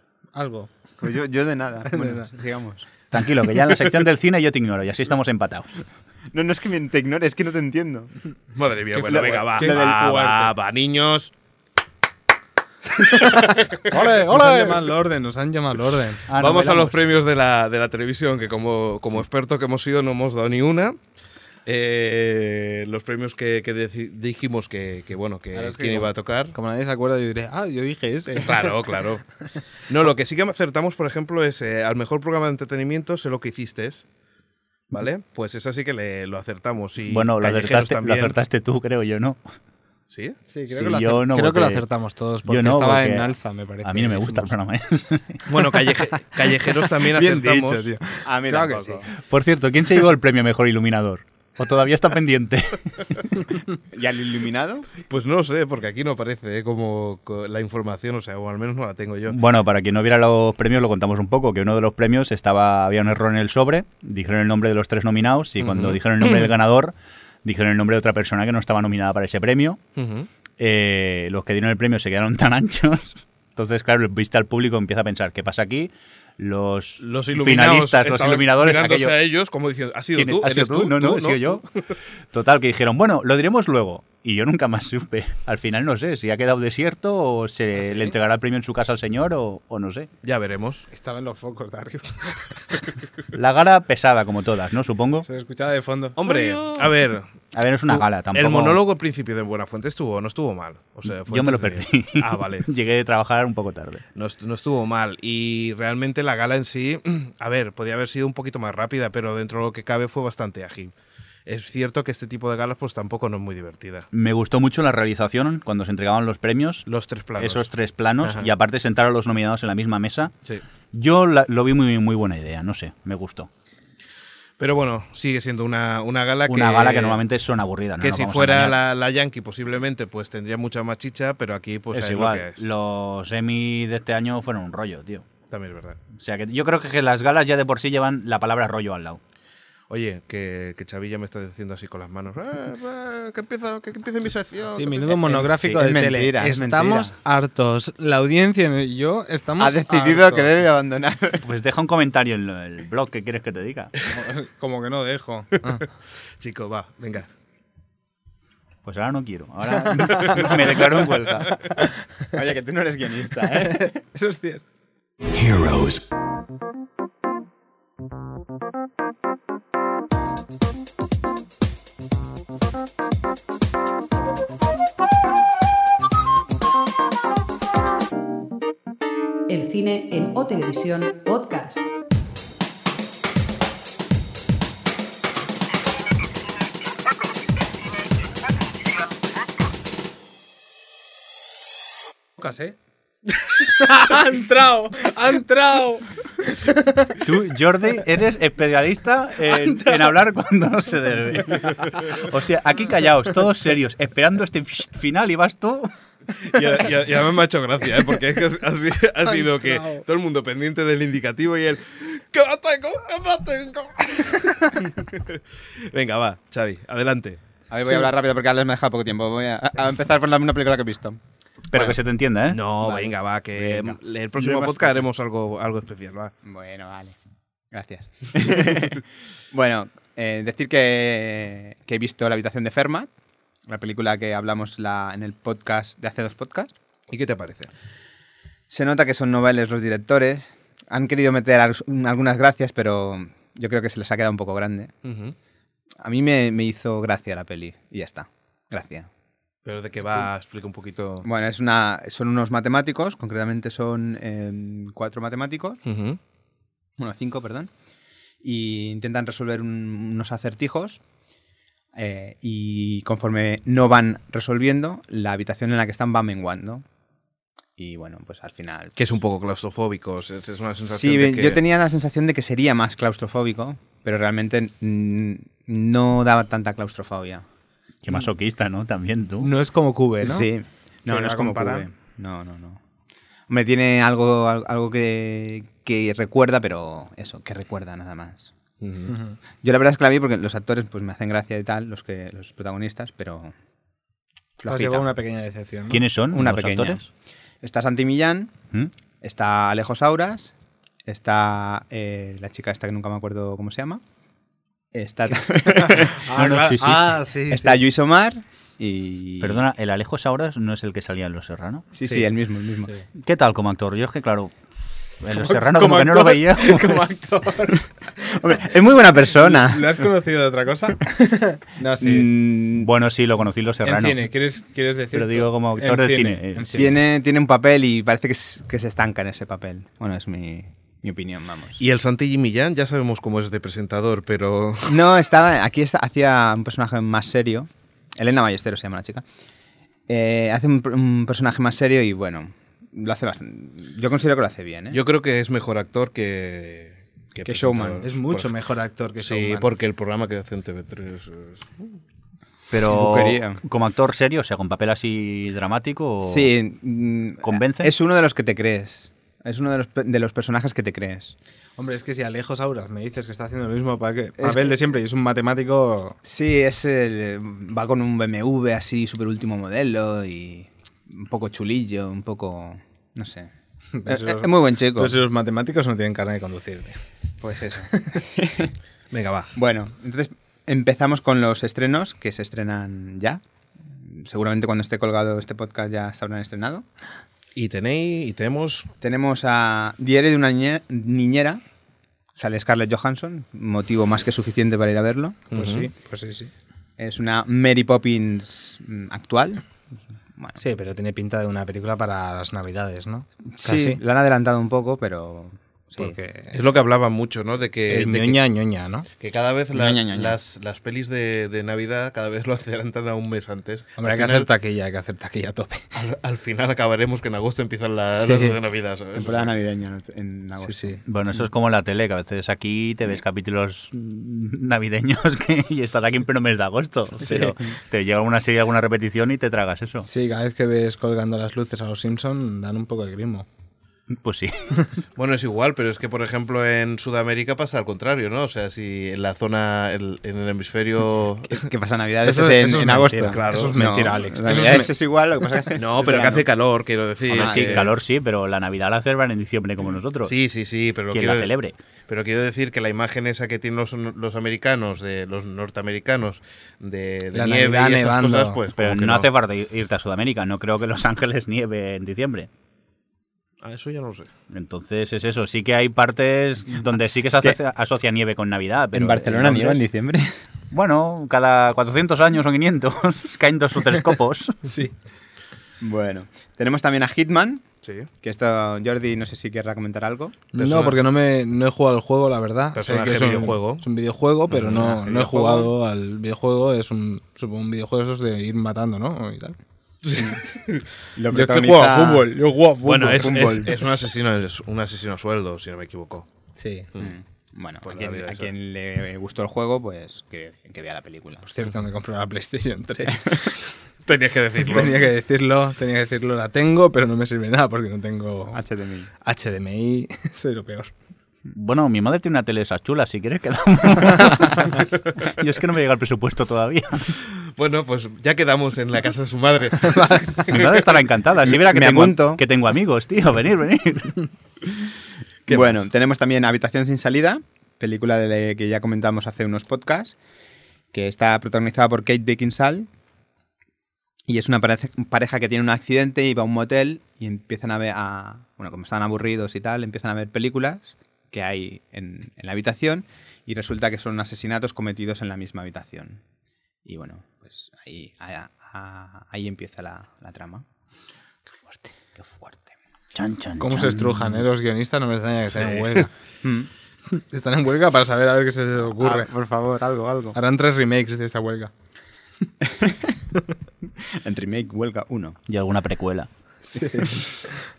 Algo. Pues yo, yo de nada. Bueno, sigamos. Tranquilo, que ya en la sección del cine yo te ignoro y así estamos empatados. No, no es que me te ignore, es que no te entiendo. Madre mía, Qué bueno, fuerte. venga, va. Qué Va, fuerte. va, va, niños. ¡Ole, Nos han llamado al orden, nos han llamado al orden. Ah, no, Vamos a los bailamos. premios de la, de la televisión, que como, como expertos que hemos sido no hemos dado ni una. Eh, los premios que, que deci- dijimos que, que, bueno, que Ahora es que quién como- iba a tocar. Como nadie se acuerda, yo diré, ah, yo dije ese. Claro, claro. No, lo que sí que acertamos, por ejemplo, es eh, al mejor programa de entretenimiento, sé lo que hiciste. ¿Vale? Pues es así que le, lo acertamos. Y Bueno, lo Callejeros acertaste, lo también. acertaste tú, creo yo, ¿no? ¿Sí? Sí, Sí, yo no creo que lo voté. acertamos todos. Yo Porque no, estaba porque en alfa, me parece. A mí no me gusta el programa. ¿eh? Bueno, calleje- callejeros también Bien acertamos. dicho, tío. A mí Claro que tampoco. Por cierto, ¿quién se llevó el premio mejor iluminador? ¿O todavía está pendiente? ¿Y al iluminado? Pues no lo sé, porque aquí no aparece eh, como co- la información, o sea, o al menos no la tengo yo. Bueno, para quien no viera los premios, lo contamos un poco, que uno de los premios estaba, había un error en el sobre, dijeron el nombre de los tres nominados y cuando dijeron el nombre del ganador, dijeron el nombre de otra persona que no estaba nominada para ese premio. Ujú. Eh, los que dieron el premio se quedaron tan anchos. Entonces, claro, vista al público empieza a pensar, ¿qué pasa aquí? Los, Los iluminados finalistas, los estaban iluminadores, mirándose aquello- a ellos como diciendo, ¿has sido ¿quién es? tú? ¿Has sido ¿Eres tú? No, no, ¿Tú? he sido yo. Total, que dijeron, bueno, lo diremos luego. Y yo nunca más supe. Al final no sé si ha quedado desierto o ¿Ah, se le entregará el premio en su casa al señor o- o no sé. Ya veremos. Estaba en los focos de arriba. La gala pesada, como todas, ¿no? Supongo. Se lo escuchaba de fondo. Hombre, a ver, A ver, es una tú- gala Ah, tampoco. el monólogo al principio de Buenafuente estuvo, no estuvo mal. O sea, fue Yo me lo entretenido. perdí. Ah, vale. Llegué de trabajar un poco tarde. No, est- no estuvo mal. Y realmente la gala en sí, a ver, podía haber sido un poquito más rápida, pero dentro de lo que cabe fue bastante ágil. Es cierto que este tipo de galas pues tampoco no es muy divertida. Me gustó mucho la realización cuando se entregaban los premios, Los tres planos. esos tres planos, Ajá. y aparte sentar a los nominados en la misma mesa. Sí. Yo la- lo vi muy, muy buena idea, no sé, me gustó. Pero bueno, sigue siendo una, una gala que... Una gala que normalmente son aburridas. Ah, no que nos si vamos a fuera engañar. la, la Yankee posiblemente pues tendría mucha más chicha, pero aquí pues es es igual, lo que es. los Emmy de este año fueron un rollo, tío. También es verdad. O sea, que yo creo que las galas ya de por sí llevan la palabra rollo al lado. Oye, que, que Chavilla me está diciendo así con las manos. "Ah, ah, que, empieza, que, que empiece mi sección. Sí, que menudo empiece-". monográfico sí, de es tele. mentira, es Eh, estamos mentira. hartos. La audiencia y yo estamos Ha decidido hartos. que debe abandonar. Pues deja un comentario en lo- el blog que quieres que te diga. Como que no dejo. Ah. Chico, va, venga. Pues ahora no quiero. Ahora me declaro en huelga. Oye, que tú no eres guionista, ¿eh? Eso es cierto. Heroes. El cine en O Televisión Podcast. Pocas, ¿eh? ha entrado, ha entrado. Tú, Jordi, eres especialista en, en hablar cuando no se debe. O sea, aquí callaos, todos serios, esperando este final y vas tú. Ya, ya- ya me ha hecho gracia, ¿eh? porque es que ha, si- ha sido que claro. todo el mundo pendiente del indicativo y él. ¡Que la tengo! ¡Que la tengo! venga, va, Xavi, adelante. A ver, voy a hablar rápido porque Alex me ha dejado poco tiempo. Voy a, a empezar por la misma película que he visto. Pero que se te entienda, ¿eh? No, Vale. venga, va, que Venga. el próximo No hay más podcast haremos algo, algo especial, va. Bueno, vale. Gracias. bueno, eh, decir que, que he visto La habitación de Fermat, la película que hablamos la- en el podcast de hace dos podcasts. ¿Y qué te parece? Se nota que son noveles los directores. Han querido meter al- algunas gracias, pero yo creo que se les ha quedado un poco grande. A mí me, me hizo gracia la peli y ya está. Gracia. Pero de qué va, explica un poquito. Bueno, es una, son unos matemáticos, concretamente son em, cuatro matemáticos Ujú. bueno, cinco, perdón, y intentan resolver un- unos acertijos. eh, y conforme no van resolviendo, la habitación en la que están va menguando. Y bueno, pues al final. Que es un poco claustrofóbico, es, es una sensación Sí, de que... yo tenía la sensación de que sería más claustrofóbico, pero realmente mm, no daba tanta claustrofobia. Qué masoquista, ¿no? También tú. No es como Cube, ¿no? Sí. No, Que no la es como comparan. Cube. No, no, no. Hombre, tiene algo, al- algo que, que recuerda, pero eso, que recuerda nada más. Ujú. Ujú. Yo la verdad es que la vi porque los actores pues me hacen gracia y tal, los que los protagonistas, pero Has flojita. llevado una pequeña decepción. ¿no? ¿Quiénes son Una los pequeña. actores? Está Santi Millán, ¿Mm? está Alejo Sauras, está eh, la chica esta que nunca me acuerdo cómo se llama, está, No, no, claro. sí, sí. Ah, sí, está sí. Luis Omar y... Perdona, el Alejo Sauras no es el que salía en Los Serrano. Sí, sí, Sí. el mismo, el mismo. ¿Qué tal como actor? Yo es que, claro, en Los Como- Serrano como como, que no lo actor, veía. Como actor. Hombre, es muy buena persona. ¿Lo has conocido de otra cosa? no, sí. Mm, Bueno, sí, lo conocí en Los En Serrano. cine, ¿quieres, quieres decir? Pero digo como actor En de cine, eh, en sí. tiene, tiene un papel y parece que, s- que se estanca en ese papel. Bueno, es mi, mi opinión, vamos. Y el Santi Millán, ya sabemos cómo es de presentador, pero... ¿Eh? No, estaba. Aquí está- hacía un personaje más serio. Elena Ballesteros se llama la chica. Eh, hace un, pr- un personaje más serio y bueno. Lo hace bastante. Yo considero que lo hace bien, ¿eh? Yo creo que es mejor actor que... Que presentador. showman. Es mucho Por- mejor actor que Sí, Showman. porque el programa que hace en TV3 es- Pero Buquería. como actor serio, o sea, con papel así dramático. o- Sí. mm, ¿Convence? Es uno de los que te crees. Es uno de los, pe- de los personajes que te crees. Hombre, es que si Alejo Sauras me dices que está haciendo lo mismo pa- que- Pues papel de siempre y es un matemático. Sí, es el, mm, va con un BMW así, super último modelo y un poco chulillo, un poco. No sé. Es, Esos- es muy buen chico. Pues los matemáticos no tienen carne de conducir, tío. Pues eso. Venga, va. Bueno, entonces empezamos con los estrenos que se estrenan ya. Seguramente cuando esté colgado este podcast ya se habrán estrenado. Y tenéis, y tenemos... Tenemos a Diario de una niñe- niñera. Sale Scarlett Johansson, motivo más que suficiente para ir a verlo. Pues Ujú. sí, pues sí, sí. Es una Mary Poppins mm, actual. Bueno, Sí, pero tiene pinta de una película para las navidades, ¿no? sí, la han adelantado un poco, pero sí. Porque Es lo que hablaban mucho, ¿no? De que, de es que- ñoña, ñoña, ¿no? que cada vez la- Ñoña, ñoña. Las, las pelis de, de Navidad cada vez lo adelantan a un mes antes. Hombre, hay al, que hacer final, taquilla, hay que hacer taquilla a tope. al, al final acabaremos que en agosto empiezan las, Sí. las de Navidad, ¿sabes? temporada navideña en- en agosto. Sí, sí. Bueno, eso es como la tele, que a veces aquí te ves capítulos mm, navideños que, y estás aquí en pleno mes de agosto. Pero te llega una serie, alguna repetición y te tragas eso. Sí, cada vez que ves colgando las luces a los Simpson dan un poco de grimo. Pues sí. Bueno, es igual, pero es que, por ejemplo, en Sudamérica pasa al contrario, ¿no? O sea, si en la zona, el- en el hemisferio... ¿Qué pasa Navidades? Eso- es en, eso es en agosto. mentira, claro. Eso es No, mentira, Alex. Eso es Navidades me- es igual, lo que pasa es que No, pero que hace calor, quiero decir. Hombre, Ah, sí, que- calor sí, pero la Navidad la celebran en diciembre como nosotros. Sí, sí, sí, pero Quien quiero, la celebre. pero quiero decir que la imagen esa que tienen los, los americanos, de los norteamericanos, de, de La nieve Navidad y esas nevando. cosas, pues Pero como no, que hace falta ir- irte a Sudamérica. No creo que Los Ángeles nieve en diciembre. Ah, eso ya no lo sé. Entonces es eso. Sí que hay partes donde sí que se asocia, asocia nieve con Navidad. Pero en Barcelona nieva Londres- en diciembre. Bueno, cada 400 años o 500 caen dos o tres copos. Sí. Bueno, tenemos también a Hitman, Sí. que esto Jordi no sé si querrá comentar algo. Persona- No, porque no, me, no he jugado al juego, la verdad. Personaje es un, videojuego. Es un videojuego, pero no, Personaje no he videojuego. jugado al videojuego. Es un, supongo, un videojuego esos de ir matando, ¿no? Y tal. Lo Yo es que protagoniza- juego a fútbol. Yo juego a fútbol. Bueno, es, fútbol. es- es un asesino, es un asesino a sueldo, si no me equivoco. Sí. Mm, Bueno, Pues a la quien, vida a esa. quien le gustó el juego, pues que, que vea la película. Por cierto, me compré la PlayStation 3. Tenías que decirlo. tenía que decirlo, tenía que decirlo. La tengo, pero no me sirve nada porque no tengo HDMI. HDMI. Soy lo peor. Bueno, mi madre tiene una tele de esas chulas, si quieres quedamos. Yo es que no me llega el presupuesto todavía. Bueno, pues ya quedamos en la casa de su madre. Mi madre estará encantada. Si viera que, Me tengo, apunto. que tengo amigos, tío. Venir, venir. ¿Qué Bueno, más? tenemos también Habitación sin salida, película de la que ya comentamos hace unos podcasts, que está protagonizada por Kate Beckinsale. Y es una pare- pareja que tiene un accidente y va a un motel y empiezan a ver, a, bueno, como están aburridos y tal, empiezan a ver películas que hay en, en la habitación y resulta que son asesinatos cometidos en la misma habitación. Y bueno, pues ahí, a- a- ahí empieza la, la trama. Qué fuerte, qué fuerte. Chan, chan, ¿Cómo se chan. estrujan, eh? Los guionistas no me extraña que estén Sí. en huelga. Mm. Están en huelga para saber a ver qué se les ocurre. Ah, por favor, algo, algo. Harán tres remakes de esta huelga. En remake huelga 1. Y alguna precuela.